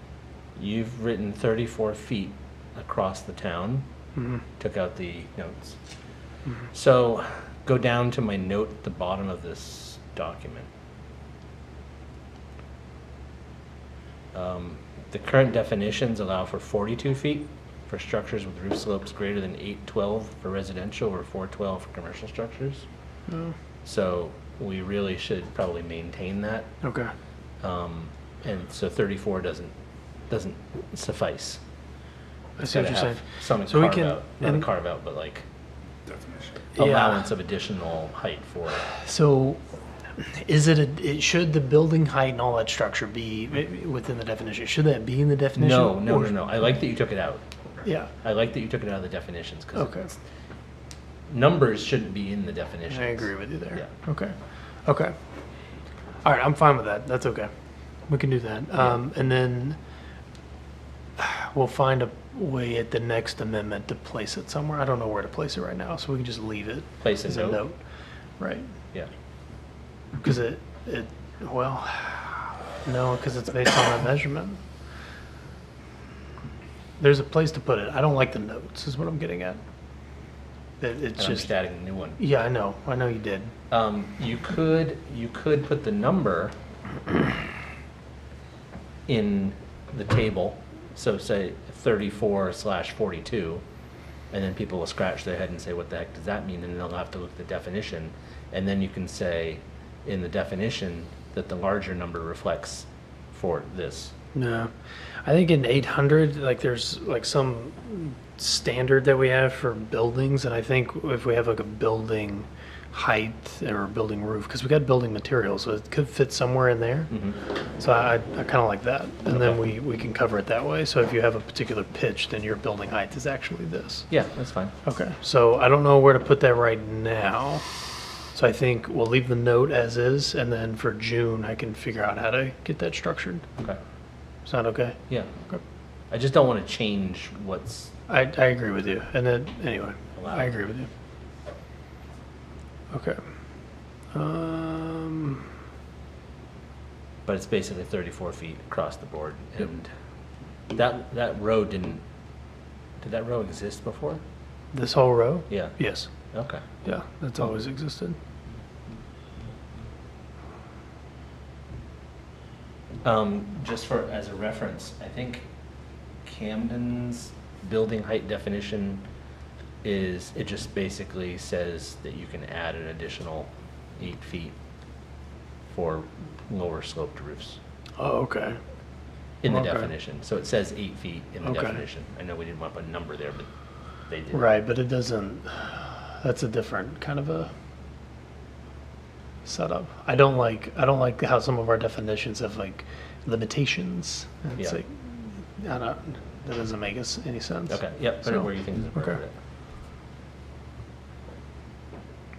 you've written 34 feet across the town. Mm-hmm. Took out the notes. So go down to my note at the bottom of this document. Um, The current definitions allow for 42 feet for structures with roof slopes greater than 812 for residential or 412 for commercial structures. Oh, So we really should probably maintain that. Okay. Um, and so 34 doesn't, doesn't suffice. I see what you're saying. Some So we carve can- out, not a and- carve out, but like definition. Yeah. allowance of additional height for it. So is it, a? it, should the building height and all that structure be i- within the definition? Should that be in the definition? No, no, Or- no, no. I like that you took it out. Yeah, I like that you took it out of the definitions because okay. numbers shouldn't be in the I definitions. agree with you there. Yeah. Okay, okay. All right, I'm fine with that. That's okay. We can do that. Um, and then we'll find a way at the next amendment to place it somewhere. I don't know where to place it right now, so we can just leave it Place as a a note. note. Right. Yeah. Because it, it, well, no, because it's based on a measurement. There's a place to put it. I don't like the notes, is what I'm getting at. It, And it's I'm just just, adding a new one. yeah, I know, I know you did. Um, you could, you could put the number in the table, so say thirty-four slash forty-two, and then people will scratch their head and say, what the heck does that mean? And they'll have to look at the definition, and then you can say in the definition that the larger number reflects for this. No, I think in 800, like there's like some standard that we have for buildings, and I think if we have like a building height or building roof, because we got building materials, so it could fit somewhere in there. So I, I kind of like that, and then we, we can cover it that way. So if you have a particular pitch, then your building height is actually this. Yeah, that's fine. Okay. So I don't know where to put that right now. So I think we'll leave the note as is, and then for June I can figure out how to get that structured. Okay, Sound okay? yeah. Okay. I just don't want to change what's, I, I agree with you. And then anyway, Allow. I agree with you. Okay. Um, but it's basically thirty-four feet across the board, and that, that row didn't, did that row exist before? this whole row? Yeah, Yes. okay. Yeah, that's always existed. Um, just for, as a reference, I think Camden's building height definition is, it just basically says that you can add an additional eight feet for lower sloped roofs Oh, okay. in the Okay. definition. So it says eight feet in the Okay. definition. I know we didn't want to put a number there, but they did. Right, but it doesn't. That's a different kind of a setup. I don't like. I don't like how some of our definitions have like limitations. It's Yeah. like I don't. That doesn't make us any sense. Okay, yep, put it So- where you think is okay. appropriate.